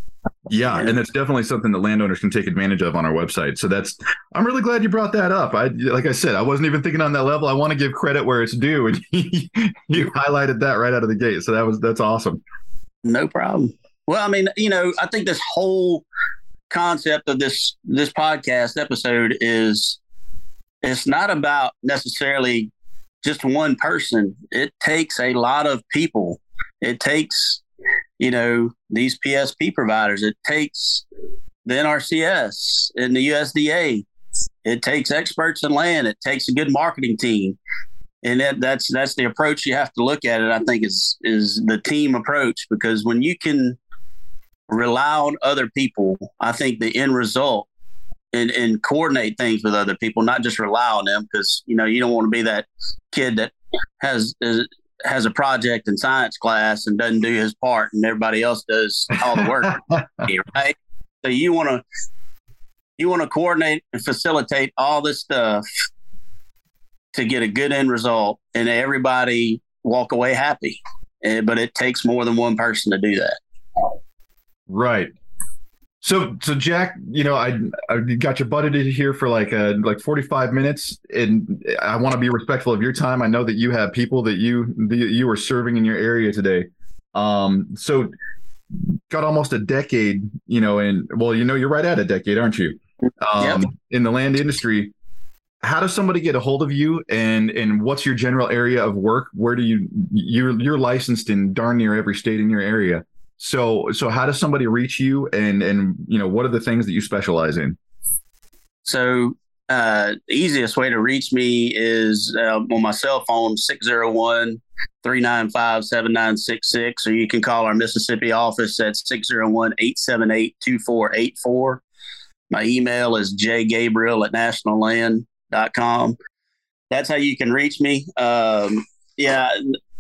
Yeah, and that's definitely something that landowners can take advantage of on our website. So that's I'm really glad you brought that up. I like I said, I wasn't even thinking on that level. I want to give credit where it's due, and you highlighted that right out of the gate. So that was that's awesome. No problem. Well, I mean, you know, I think this whole concept of this this podcast episode is it's not about necessarily just one person. It takes a lot of people. It takes you know, these PSP providers. It takes the NRCS and the USDA. It takes experts in land. It takes a good marketing team. And that, that's that's the approach you have to look at it. I think is is the team approach because when you can rely on other people, I think the end result and, and coordinate things with other people, not just rely on them because you know you don't want to be that kid that has is, has a project in science class and doesn't do his part, and everybody else does all the work, right? So you want to you want to coordinate and facilitate all this stuff to get a good end result, and everybody walk away happy. Eh, but it takes more than one person to do that. Right. So, so Jack, you know, I, I got you butted in here for like a, uh, like 45 minutes and I want to be respectful of your time. I know that you have people that you, that you are serving in your area today. Um, so got almost a decade, you know, and well, you know, you're right at a decade, aren't you? Um, yep. in the land industry. How does somebody get a hold of you and, and what's your general area of work? Where do you, you're, you're licensed in darn near every state in your area. So so how does somebody reach you and and you know what are the things that you specialize in? So uh, easiest way to reach me is uh, on my cell phone 601 395 7966 or you can call our Mississippi office at 601 878 2484. My email is jgabriel at nationalland.com. That's how you can reach me. Um, yeah,